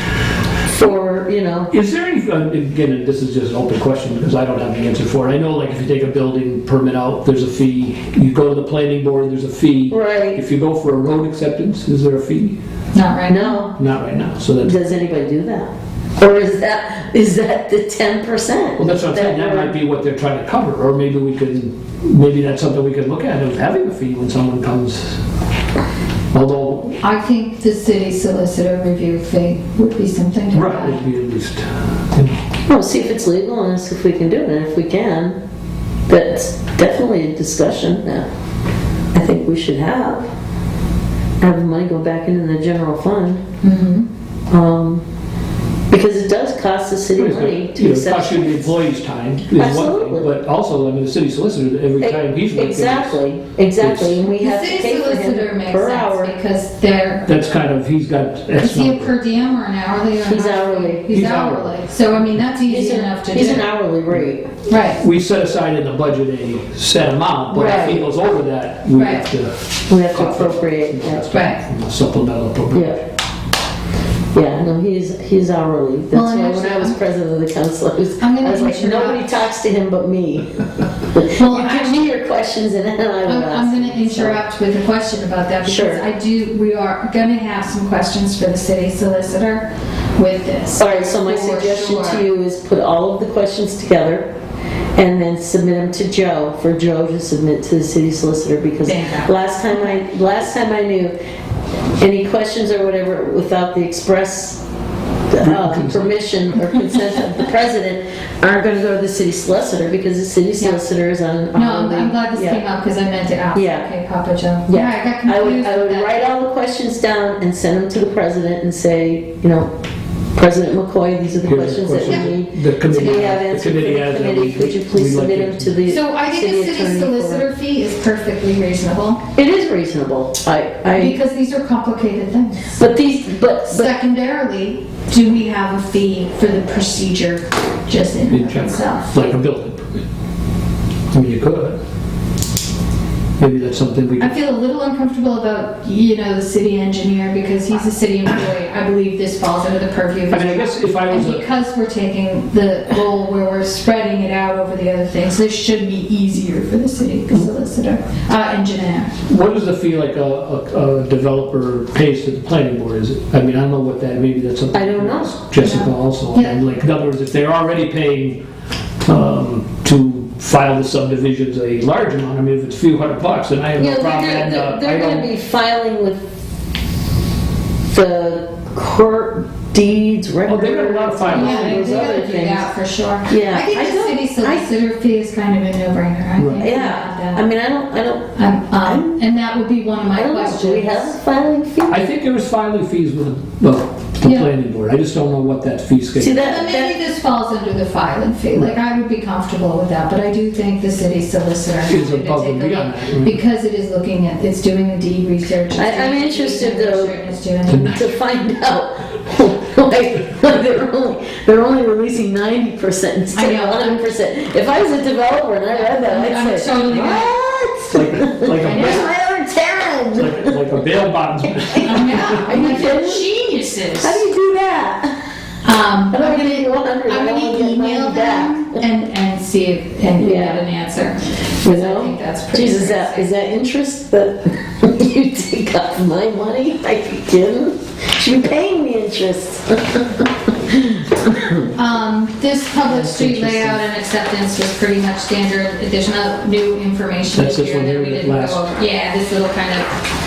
for, you know, Is there any, uh, again, and this is just an open question because I don't have the answer for it. I know like if you take a building permit out, there's a fee. You go to the planning board, there's a fee. right, If you go for a road acceptance, is there a fee? Not right now. no. Not right now, so that's, Does anybody do that? Or is that, is that the ten percent? well, that's what I'm saying, that might be what they're trying to cover. Or maybe we can, maybe that's something we could look at, of having a fee when someone comes. Although, I think the city solicitor review fee would be something to right, add. it'd be at least, Well, see if it's legal and see if we can do it, and if we can, that's definitely a discussion that I think we should have. Have the money go back into the general fund. Mm-hmm. Um, Because it does cost the city It's gonna- money you to know, cost you the accept. employee's time is one Absolutely. thing, but also, I mean, the city solicitor, every time he's working. Exactly, exactly, and we The have to city pay for solicitor him makes per hour. sense because they're, That's kind of, he's got. is X he a number. per diem or an hourly or an He's hourly. He's He's hourly. hourly. So, I mean, that's He's easy an- enough to He's an do. hourly rate. Right. We set aside in the budget a set amount, but if he Right. goes over that, we have to We have to appropriate that. Right. supplemental appropriation. Yeah. Yeah, no, he's, he's hourly. Well, That's and why when I was actually- president of the council, I was, I'm gonna I was take like, your nobody notes." talks to him but me. Well, You give me your questions and then I I'm, will ask. I'm going to him, so. interrupt with a question about that because Sure. I do. We are going to have some questions for the city solicitor with this. All right, so my For suggestion sure. to you is put all of the questions together and then submit them to Joe, for Joe to submit to the city solicitor, because Yeah. last time I, last time I knew, any questions or whatever without the express uh, permission or consent of the president aren't gonna go to the city solicitor, because the city Yeah. solicitor is on. No, I'm, I'm glad this Yeah. came up because I meant to ask. Yeah. Okay, Papa Joe. Yeah. I got I would, confused. I would with that. write all the questions down and send them to the president and say, you know, President McCoy, these are the Here are questions that questions we need. The Do we committee, have the answers for committee the has. and committee? we- Could you we'd please like submit them to the So I think the city attorney for- solicitor fee is perfectly reasonable It is reasonable, I, I, because these are complicated things. but these, but, but, Secondarily, do we have a fee for the procedure just in In and of general, itself? like a building permit. I mean, you could. Maybe that's something we I could, feel a little uncomfortable about, you know, the city engineer because he's a city employee. I believe this falls under the purview of I mean, I guess if I was And a, because we're taking the role where we're spreading it out over the other things, this should be easier for the city solicitor, uh, engineer. what is the fee like a, a a developer pays to the planning board? Is it, I mean, I don't know what that, maybe that's something. I don't know. Jessica Yeah. also, Yeah. and like, in other words, if they're already paying, um, to file the subdivisions a large amount, I mean, if it's a few hundred bucks, then I have you know, no problem. they're, and, uh, they're, they're I gonna don't- be filing with the court deeds Oh, record. they got a lot of all filing. Yeah, they those gotta other do things. that for sure. Yeah, I think I the don't- city I- solicitor fee is kind of a no-brainer. I think we Yeah, I have that. mean, I don't, I don't, Um, um, And that would be one of my I don't know, questions. do we have a filing fee? I think there was filing fees with, well, the Yeah. planning board, I just don't know what that fee See, schedule. And that, that, then maybe this falls under the filing fee, like I would be comfortable with that, but I do think the city solicitor Is should above take and a beyond that, Mm. look. right? Because it is looking at, it's doing the deed research. it's I- doing I'm the deed interested, though, research, It's doing. to find out, like, they're only, they're only releasing ninety percent I instead of know. hundred percent. If I was a developer and I read that, I'm- I'm I'd say, totally with what? Like, like I a, know. Where's my other ten? like like a bail bondsman. Oh, yeah. Are you kidding? Geniuses. How do you do that? Um, I don't get any one hundred, I I'm don't gonna get email mine back. them and, and see if, and Yeah. get an answer. You Because I know? think that's pretty Geez, is that, crazy. is that interest that you take up my money? Are you kidding? Should be paying me interest. Um, this public street layout and acceptance was pretty much standard. There's no new information That's this this year one that here, we the didn't go last- over. Yeah, this little kind of